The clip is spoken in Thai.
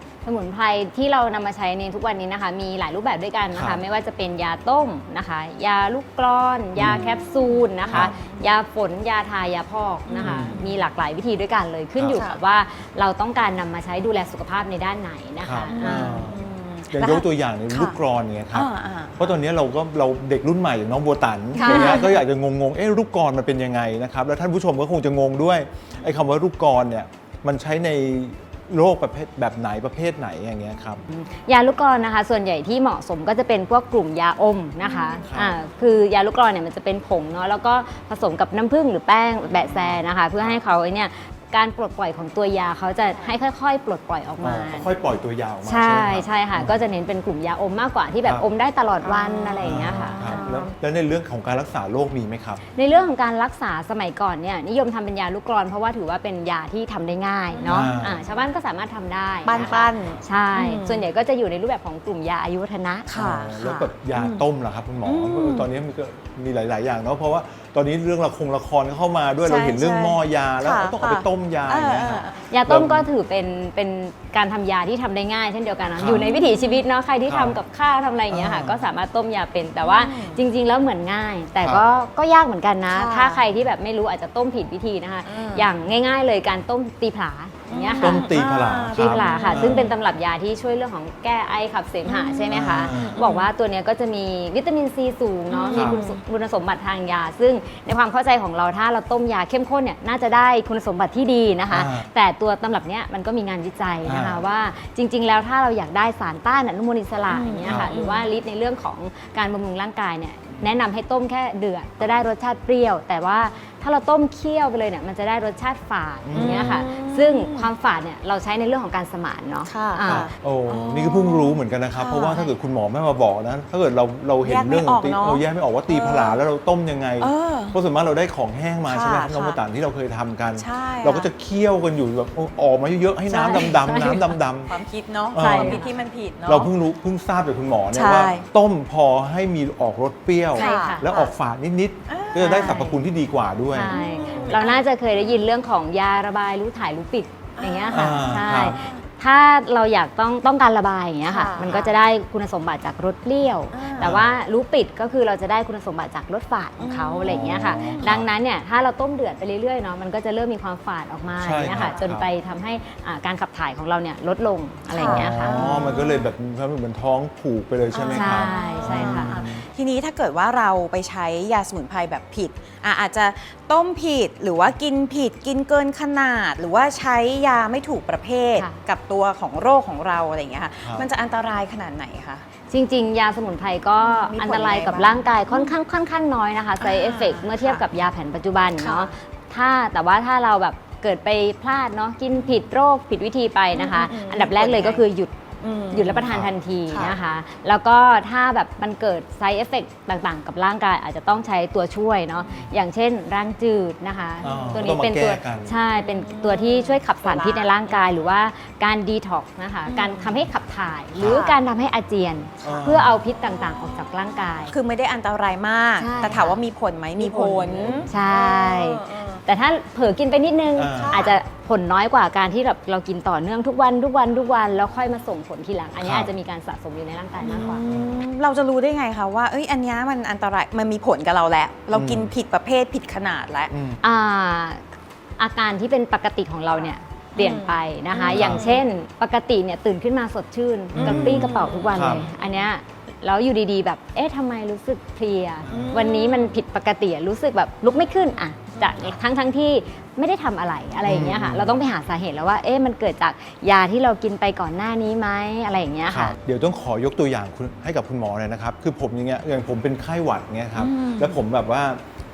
สมุนไพรที่เรานำมาใช้ในทุกวันนี้นะคะ มีหลายรูปแบบด้วยกันนะครัคะ บไม่ว่าจะเป็นยาต้มนะคะ ยาลูกกรอน ยาแคปซูลนะครัคะ บยาฝนยาทายาพอกนะคะ อืมมีหลากหลายวิธีด้วยกันเลยขึ้นครับ อยู่กับว่าเราต้องการนำมาใช้ดูแลสุขภาพในด้านไหนนะครัคะบอ่าอืม อย่างยกตัวอย่างในค่ะลูกกรอนเนี่ยครับ อ่าอ่า เพราะตอนนี้เราก็เราเด็กรุ่นใหม่อย่างน้องโบตันค่ะอย่างเงี้ยก็อยากจะงงๆ เอ๊ะลูกกรอนมันเป็นยังไงนะครับ แล้วท่านผู้ชมก็คงจะงงด้วยไอ้คำว่าลูกกรอนเนี่ยมันใช้ในโรคประเภทแบบไหนประเภทไหนอย่างเงี้ยครับ ยาลูกกรอนนะคะ ส่วนใหญ่ที่เหมาะสมก็จะเป็นพวกกลุ่มยาอมนะคะครับ อ่าคือยาลูกกรอนเนี่ยมันจะเป็นผงเนาะแล้วก็ผสมกับน้ำผึ้งหรือแป้งแบะแซนะคะ เพื่อให้เขาไอ้เนี่ย การปลดปล่อยของตัวยาเขาจะให้ค่อย ๆ ปลดปล่อยออกอ๋อมา ค่อยๆปล่อยตัวยาวมาใช่ไหมครับใช่ค่ะก็จะเน้นเป็นกลุ่มยาอมมากกว่าที่แบบครับอมได้ตลอดวันอะไรอย่างเงี้ยค่ะ ครับแล้วแล้วในเรื่องของการรักษาโรคมีไหมครับ ในเรื่องของการรักษาสมัยก่อนเนี่ยนิยมทำเป็นยาลูกกรอนเพราะว่าถือว่าเป็นยาที่ทำได้ง่ายเนาะอ่า อ่าชาวบ้านก็สามารถทำได้ปั้นนะคะปั้น ใช่ อืม ส่วนใหญ่ก็จะอยู่ในรูปแบบของกลุ่มยาอายุวัฒนะ ค่ะอ๋อแล้วแบบยาต้มล่ะครับคุณหมออืมเออตอนนี้มันก็มีหลาย ๆ อย่างเนาะเพราะว่า ตอนนี้เรื่องละครละครก็เข้ามาด้วยใช่เราเห็นเรื่องใช่หม้อยาแล้วค่ะต้องเอาไปค่ะ ต้มยาอย่างเงี้ยครับยาต้มเราก็ถือเป็นเป็นการทำยาที่ทำได้ง่ายเช่นเดียวกันครันะบอยู่ในวิถีชีวิตเนาะใครที่ครัทำบกับข้าวทำอะไรอย่างเงี้ยค่ะ อ่าก็สามารถต้มยาเป็นแต่ว่าอืมจริง ๆ แล้วเหมือนง่าย แต่ครับก็ก็ยากเหมือนกันนะ ค่ะถ้าใครที่แบบไม่รู้อาจจะต้มผิดวิธีนะคะ อืมอย่างง่าย ๆ เลยการต้มตีผลา อย่างเงี้ยต้ค่ะ มตีผลาตีผลาค่ะรับซึ่งเป็นตำรับยาที่ช่วยเรื่องของแก้ไอขับเสมหะใช่ไหมคะอืมบอกว่าตัวเนี้ยก็จะมีวิตามินซีสูงเนาะอืมมีคุณสมคุณสมบัติทางยา ซึ่งในความเข้าใจของเราถ้าเราต้มยาเข้มข้นเนี่ยน่าจะได้คุณสมบัติที่ดีนะคะ อ่าแต่ตัวตำรับเนี้ยมันก็มีงานวิจัยนะคะอ่าว่าจริง ๆ แล้วถ้าเราอยากได้สารต้านอนุมูลอิสระอืมอย่างเงี้ยค่ะอืมหรือว่าฤทธิ์ในเรื่องของการบำรุงร่างกายเนี่ยแนะนำให้ต้มแค่เดือดจะได้รสชาติเปรี้ยว แต่ว่า ถ้าเราต้มเคี่ยวไปเลยเนี่ยมันจะได้รสชาติฝาดอย่างเงี้ยค่ะอืมซึ่งความฝาดเนี่ยเราใช้ในเรื่องของการสมานเนาะค่ะอ่า ค่ะ โอ้นี่ก็เพิ่งรู้เหมือนกันนะครับค่ะเพราะว่าถ้าเกิดคุณหมอไม่มาบอกนะ ถ้าเกิดเราเราเห็นแยกไม่เรื่องของตีออกเนอะเราแยกไม่ออกว่าตีผลาแล้วเราต้มยังไง เออเพราะส่วนมากเราได้ของแห้งมาค่ะใช่ไหมครับน้องค่ะโมตานที่เราเคยทำกัน ใช่เราก็จะเคี่ยวกันอยู่แบบโอ้ออกมาเยอะๆให้น้ำใช่ ดำๆน้ำดำความคิดเนาะใช่ความคิดที่มันผิดเนาะๆเราเพิ่งรู้เพิ่งทราบจากคุณหมอเนี่ยใช่ว่า ต้มพอให้มีออกรสเปรี้ยว ใช่ค่ะ แล้วออกฝาดนิดอ่าๆก็จะได้สรรพคุณที่ดีกว่าด้วยใช่เราน่าจะเคยได้ยินเรื่องของยาระบายรู้ถ่ายรู้ปิดอย่างเงี้ยค่ะอ่าใช่ครับ ถ้าเราอยากต้องต้องการระบายอย่างเงี้ยค่ะ ค่ะมันก็จะได้คุณสมบัติจากรสเปรี้ยว อ่าแต่ว่ารู้ปิดก็คือเราจะได้คุณสมบัติจากรสฝาดของเขาอืมอะไรอย่างเงี้ยค่ะอ๋อดังนั้นเนี่ยถ้าเราต้มเดือดไปเรื่อยๆเนาะมันก็จะเริ่มมีความฝาดออกมาใช่อย่างเงี้ยค่ะครับจนไปทำให้อ่าการขับถ่ายของเราเนี่ยลดลงอะไรอย่างเงี้ยค่ะอ๋อ มันก็เลยแบบเหมือนท้องผูกไปเลยใช่ไหมคใช่รับใช่ค่ะอ่าทีนี้ถ้าเกิดว่าเราไปใช้ยาสมุนไพรแบบผิดอะอาจจะต้มผิดหรือว่ากินผิด กินเกินขนาด หรือว่าใช้ยาไม่ถูกประเภทค่ะ กับตัวของโรคของเราอะไรอย่างเงี้ยค่ะครับ มันจะอันตรายขนาดไหนคะ จริง ๆ ยาสมุนไพรก็มีผลอันตรายกับยังไงบ้างร่างกายค่อนข้างค่อนข้างน้อยนะคะ side อ่า effect เมื่อเทียบกับยาแผนปัจจุบันค่ะเนาะถ้าแต่ว่าถ้าเราแบบเกิดไปพลาดเนาะกินผิดโรคผิดวิธีไปนะคะ อืมอืมอันดับแรกเลยก็คือหยุด อืม หยุดรับประทานทันทีค่ะ นะคะ แล้วก็ถ้าแบบมันเกิด side effect ต่างๆ กับร่างกายอาจจะต้องใช้ตัวช่วยเนาะอย่างเช่นร่างจืดนะคะ อ๋อตัวนี้เป็นต้องมาตัวแก้กัน ใช่เป็นตัวที่ช่วยขับสารพิษในร่างกาย หรือว่าการดีท็อกนะคะอืมการทำให้ขับถ่าย หรือค่ะการทำให้อาเจียน อ่า เพื่อเอาพิษต่างๆ ออกจากร่างกาย คือไม่ได้อันตรายมาก ใช่ แต่ถามว่ามีผลไหมมีผล ใช่เออเออ แต่ถ้าเผลอกินไปนิดนึง อ่า อาจจะผลน้อยกว่าการที่แบบเรากินต่อเนื่องทุกวันทุกวันทุกวันแล้วค่อยมาส่งผลทีหลัง อันนี้ครับ อาจจะมีการสะสมอยู่ในร่างกายมากกว่าอืมเราจะรู้ได้ไงคะว่าเอ้ยอันเนี้ยมันอันตรายมันมีผลกับเราแล้ว เรากินอืมผิดประเภทผิดขนาดแล้ว อืม อ่าอาการที่เป็นปกติของเราเนี่ยเปลี่ยนไปนะคะ อืมอย่างเช่น ปกติเนี่ยตื่นขึ้นมาสดชื่นอืมกระปรี้กระเป๋าทุกวันครัเลบยอันเนี้ยแล้วอยู่ดีๆ แบบเอ๊ะทำไมรู้สึกเพลีย อืมวันนี้มันผิดปกติอะรู้สึกแบบลุกไม่ขึ้นอะจากทั้งทั้งๆที่ ไม่ได้ทำอะไรอะไรอย่างเงี้ยค่ะอืมเราต้องไปหาสาเหตุแล้วว่าเอ๊ะมันเกิดจากยาที่เรากินไปก่อนหน้านี้ไหมอะไรอย่างเงี้ยครัค่ะบเดี๋ยวต้องขอยกตัวอย่างคุณให้กับคุณหมอหน่อยนะครับ คือผมอย่างเงี้ยอย่างผมเป็นไข้หวัดเงี้ยครับ อืมแล้วผมแบบว่า